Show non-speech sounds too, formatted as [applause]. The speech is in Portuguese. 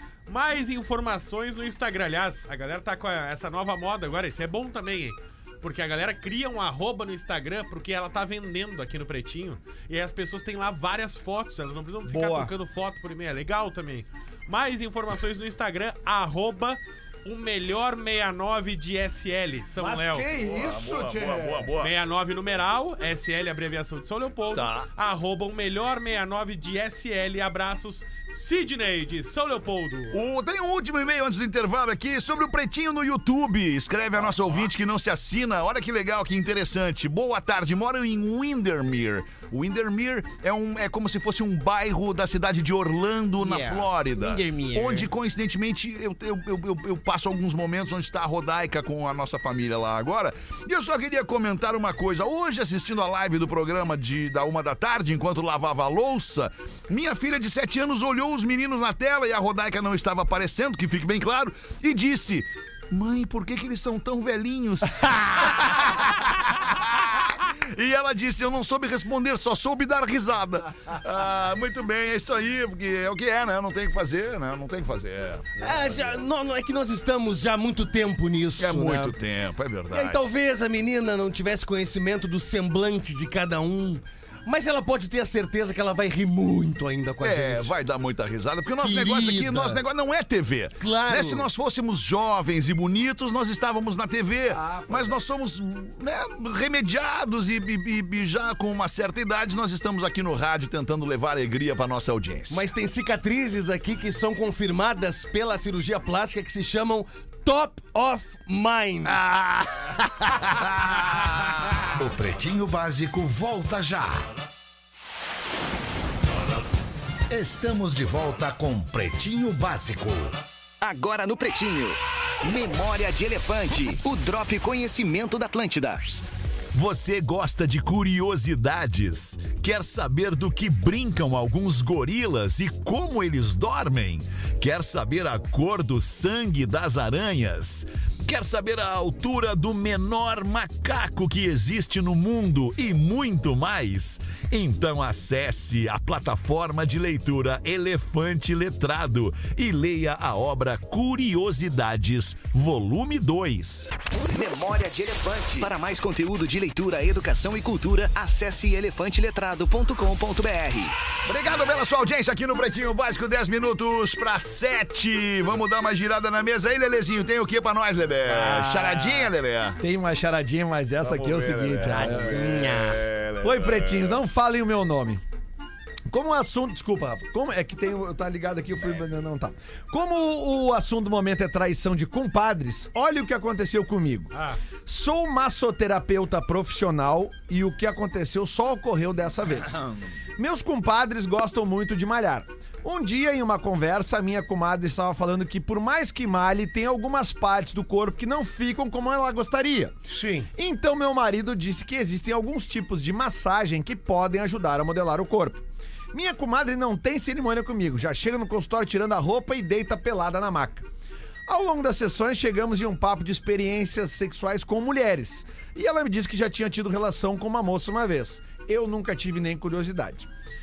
Mais informações no Instagram. Aliás, a galera tá com a- essa nova moda agora. Isso é bom também, hein? Porque a galera cria um arroba no Instagram porque ela tá vendendo aqui no Pretinho. E aí as pessoas têm lá várias fotos. Elas não precisam ficar Boa. trocando foto por e-mail. É legal também. Mais informações no Instagram, arroba o melhor 69 de SL, São Mas Léo. que isso, Tá boa, tchê? boa, boa, boa. 69 numeral, SL abreviação de São Leopoldo. Tá. Arroba o melhor 69 de SL. Abraços, Sidney de São Leopoldo. O- tem um último e-mail antes do intervalo aqui sobre o Pretinho no YouTube. Escreve a nossa ouvinte que não se assina. Olha que legal, que interessante. Boa tarde, moro em Windermere. Windermere é, um, é como se fosse um bairro da cidade de Orlando, na Yeah. Flórida. Windermere. Onde, coincidentemente, eu, eu- eu- eu- eu passo alguns momentos onde está a Rodaica com a nossa família lá agora. E eu só queria comentar uma coisa. Hoje, assistindo a live do programa de, da uma da tarde, enquanto lavava a louça, minha filha de 7 anos olhou os meninos na tela e a Rodaica não estava aparecendo, que fique bem claro, e disse: Mãe, por que, que eles são tão velhinhos? [laughs] E ela disse: Eu não soube responder, só soube dar [laughs] risada. Ah, muito bem, é isso aí, porque é o que é, né? Não tem o que fazer, né? Não tem o que fazer. Ah, já, não, não é que nós estamos já há muito tempo nisso. É muito né? tempo, é E aí então, verdade. talvez a menina não tivesse conhecimento do semblante de cada um, mas ela pode ter a certeza que ela vai rir muito ainda com a É, gente. vai dar muita risada, porque o nosso negócio aqui, Querida. nosso negócio não é TV. Claro. Né? Se nós fôssemos jovens e bonitos, nós estávamos na TV. Ah, mas nós somos né, remediados e, e- e- e já com uma certa idade, nós estamos aqui no rádio tentando levar alegria pra nossa audiência. Mas tem cicatrizes aqui que são confirmadas pela cirurgia plástica que se chamam Top of Mind. O Pretinho Básico volta já. Estamos de volta com Pretinho Básico. Agora no Pretinho. Memória de Elefante. O Drop Conhecimento da Atlântida. Você gosta de curiosidades? Quer saber do que brincam alguns gorilas e como eles dormem? Quer saber a cor do sangue das aranhas? Quer saber a altura do menor macaco que existe no mundo e muito mais? Então acesse a plataforma de leitura Elefante Letrado e leia a obra Curiosidades, volume 2. Memória de Elefante. Para mais conteúdo de leitura, educação e cultura, acesse elefanteletrado.com.br. Obrigado pela sua audiência aqui no Pretinho Básico, 10 minutos para 7. Vamos dar uma girada na mesa aí, Lelezinho. Tem o que pra nós, Lelê? Charadinha, Lelê? Tem uma charadinha, mas essa aqui é o seguinte. né? ah, é. Oi, pretinhos, não falem o meu nome. Como o assunto. Desculpa, Rafa. como é que tem. o- Tá ligado aqui, eu fui. Não, não tá. Como o- o assunto do momento é traição de compadres, olha o que aconteceu comigo. Sou massoterapeuta profissional e o que aconteceu só ocorreu dessa vez. Meus compadres gostam muito de malhar. Um dia, em uma conversa, a minha comadre estava falando que, por mais que malhe, tem algumas partes do corpo que não ficam como ela gostaria. Sim. Então, meu marido disse que existem alguns tipos de massagem que podem ajudar a modelar o corpo. Minha comadre não tem cerimônia comigo, já chega no consultório tirando a roupa e deita pelada na maca. Ao longo das sessões, chegamos em um papo de experiências sexuais com mulheres. E ela me disse que já tinha tido relação com uma moça uma vez. Eu nunca tive nem curiosidade.